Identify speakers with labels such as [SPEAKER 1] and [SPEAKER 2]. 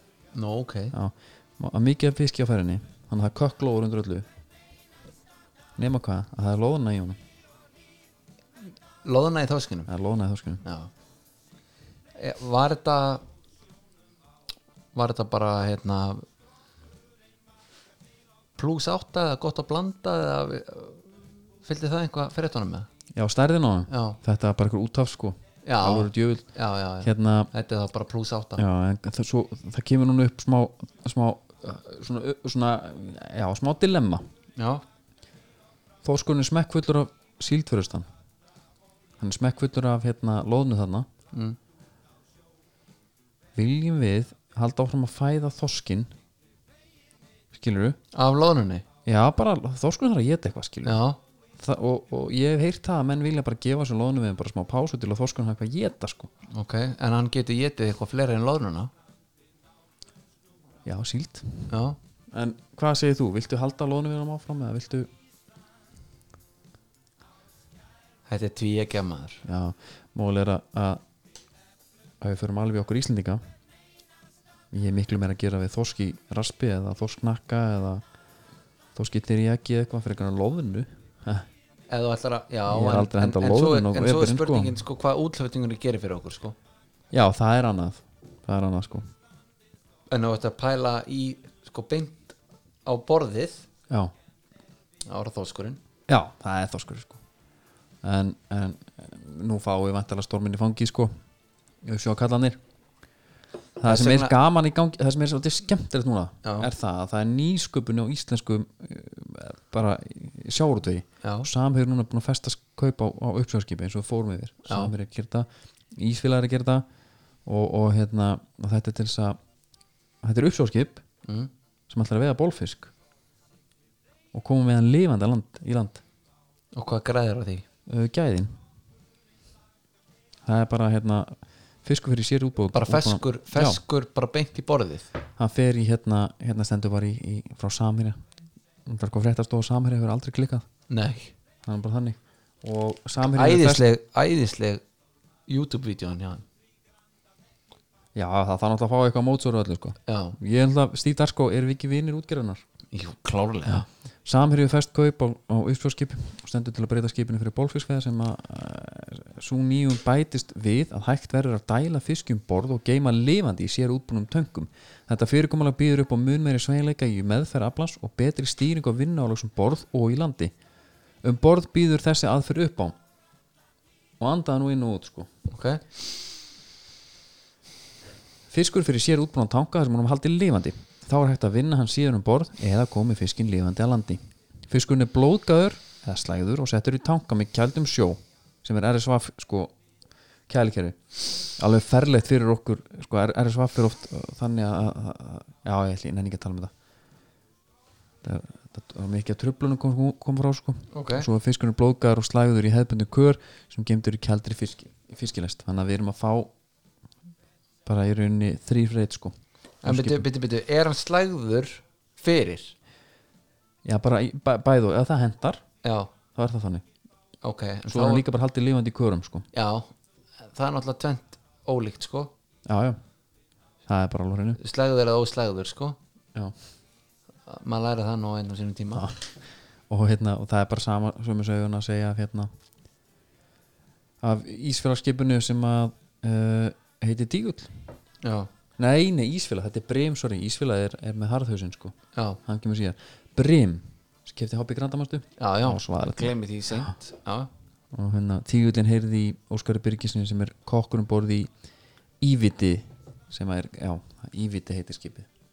[SPEAKER 1] nú ok
[SPEAKER 2] já, að mikið af fiski á færinni þannig að það kökklóður undir öllu nema hvað, að það er loðna í honum
[SPEAKER 1] Lóðuna í þorskinum
[SPEAKER 2] það er loðna í þorskunum
[SPEAKER 1] Já E, Var þetta Var þetta bara hérna plus átta eða gott að blanda eða við- fylgdi það einhvað fyrirtónum með?
[SPEAKER 2] já, stærðin á honum,
[SPEAKER 1] Já,
[SPEAKER 2] þetta er bara ykkur útaf sko
[SPEAKER 1] já,
[SPEAKER 2] alveg djöfull,
[SPEAKER 1] já, já, já.
[SPEAKER 2] hérna
[SPEAKER 1] Þetta er þá bara plus átta
[SPEAKER 2] já, en það, svo, það kemur núna upp smá, smá uh, svona, uh, svona já, smá dilemma
[SPEAKER 1] já,
[SPEAKER 2] Þórskurinn er smekkfullur af síldfyrustan hann er smekkfullur af hérna loðnu þarna
[SPEAKER 1] Mm.
[SPEAKER 2] viljum við halda áfram að fæða þorskin skilur við
[SPEAKER 1] af lóðunni
[SPEAKER 2] já bara þorskurinn þarf að geta eitthvað skilur
[SPEAKER 1] Já,
[SPEAKER 2] Þa, og, og ég hef heyrt það að menn vilja bara gefa sér loðnu við bara smá pásu til að þorskurinn hafa eitthvað að geta sko
[SPEAKER 1] ok, en hann getur getið eitthvað fleiri en lóðununa
[SPEAKER 2] já síld
[SPEAKER 1] Já,
[SPEAKER 2] en hvað segir þú, viltu halda loðnu við áfram eða viltu
[SPEAKER 1] þetta er tví ekki að maður
[SPEAKER 2] Já, mál er að, að að við förum alveg í okkur Íslendinga ég er miklu meira að gera við þorski raspi eða þorsknakka eða þorski terjaki eða eitthvað fyrir eitthvað loðnu Ha,
[SPEAKER 1] Eða þú ætlar að, já,
[SPEAKER 2] Ég er
[SPEAKER 1] en,
[SPEAKER 2] aldrei að
[SPEAKER 1] en,
[SPEAKER 2] henda
[SPEAKER 1] en, svo,
[SPEAKER 2] lóðinu
[SPEAKER 1] er-
[SPEAKER 2] á
[SPEAKER 1] en svo er
[SPEAKER 2] veturinn, sko.
[SPEAKER 1] spurningin sko, hvað útlöftingunni gerir fyrir okkur sko.
[SPEAKER 2] Já, það er annað það er annað sko
[SPEAKER 1] en þú ætti að pæla í sko, beint á borðið
[SPEAKER 2] Já,
[SPEAKER 1] ára þóskurinn
[SPEAKER 2] Já það er þorskur sko en, en nú fáum við vantilega stormin í fangi sko sjókallanir Það
[SPEAKER 1] Þess
[SPEAKER 2] sem er
[SPEAKER 1] vegna-
[SPEAKER 2] gaman í gangi, það sem er svolítið skemmtilegt núna
[SPEAKER 1] Já.
[SPEAKER 2] er það að það er nýsköpun á íslenskum eh, bara sjáurtvegi
[SPEAKER 1] já,
[SPEAKER 2] og Samherjur núna búin að festa kaup á, á uppsjóðskipi eins og við fórum yfir
[SPEAKER 1] Já.
[SPEAKER 2] Samherjur er að gera það Ísfélagar er að gera það og, og, hérna, og þetta er til þess að þetta er uppsjóðskip
[SPEAKER 1] mm,
[SPEAKER 2] sem ætlar að veiða bólfisk og koma með hann lifandi að land, í land
[SPEAKER 1] og hvað græðir á því
[SPEAKER 2] uh, gæðin það er bara hérna fiskur fyrir sér útbúð
[SPEAKER 1] bara feskur, feskur bara beint í borðið
[SPEAKER 2] hann fer í hérna, hérna stendur bara í, í frá Samherja það er hvað fréttastofa Samherja hefur aldrei klikkað
[SPEAKER 1] nei,
[SPEAKER 2] það er bara þannig og Samherja hefur fest-
[SPEAKER 1] æðisleg æðisleg YouTube-vídeóan já,
[SPEAKER 2] Já, það þarf náttúrulega að fá eitthvað mótsóru öllu sko.
[SPEAKER 1] já,
[SPEAKER 2] Ég held að Stíf Darsko er við ekki vinir útgerðunar
[SPEAKER 1] jú, klárlega
[SPEAKER 2] Samherju fest kaup á, á uppsfjórskip og stendur til að breyta skipinu fyrir bólfiskveða sem að uh, svo nýjum bætist við að hægt verður að dæla fiskjum borð og geima lifandi í sér útbúnum töngum. Þetta fyrirkomulega býður upp á mun meiri sveinleika í meðferð aflans og betri stýring á vinnuálöksum borð og í landi. Um borð býður þessi aðferð upp á og andaða nú inn og út sko.
[SPEAKER 1] ok,
[SPEAKER 2] Fiskur fyrir sér útbúin á tanka þar sem hann er haldið lifandi. Þá er hægt að vinna hann síðan um borð eða komi fiskinn lifandi að landi. Fiskurinn er blóðgæður eða slægður og settur í tanka með kjældum sjó sem er RSV sko kælikerfi. Alveg ferlegt fyrir okkur sko RSV fyrir oft uh, þannig að, að, að já ég ætli, ég nenni ekki að tala um þetta. Það, það var mikið af tröflunum kom, kom frá sko
[SPEAKER 1] ok
[SPEAKER 2] svo er fiskurinn blóðgar og slæður í hefðbundu kör sem gemdur í kjaldri fisk, fiskilest þannig að við erum að fá bara í rauninni þrýfreit sko
[SPEAKER 1] en byrju, byrju, byrju, er hann slægður fyrir
[SPEAKER 2] já bara í- bæ, bæðu, ef það hendar
[SPEAKER 1] já,
[SPEAKER 2] þá er það þannig,
[SPEAKER 1] ok en
[SPEAKER 2] svo
[SPEAKER 1] þá-
[SPEAKER 2] er hann líka bara haldið lifandi í körum sko,
[SPEAKER 1] já, það er náttúrulega tvent ólíkt sko,
[SPEAKER 2] já já það er bara alveg á hreinu
[SPEAKER 1] slægður eða óslægður sko
[SPEAKER 2] Já.
[SPEAKER 1] maður læra það nú einn og sínum tíma
[SPEAKER 2] og, hérna, og það er bara sama sem við sögum að segja af, hérna, af ísfélagskipinu sem að uh, heiti Dígull
[SPEAKER 1] já,
[SPEAKER 2] nei, nei, Ísfélag, þetta er Brim, sorry, Ísfélag er, er með harðhausin sko
[SPEAKER 1] já,
[SPEAKER 2] hann kemur síðar Brim, sem kefti Hobby Grandamastu
[SPEAKER 1] já, já
[SPEAKER 2] Á svaðalegt.
[SPEAKER 1] gleymi því seint já,
[SPEAKER 2] og hérna tígullin heyrði í Óskari Byrgisni sem er kokkur um borði í Íviti sem er, já, Íviti heitir skipið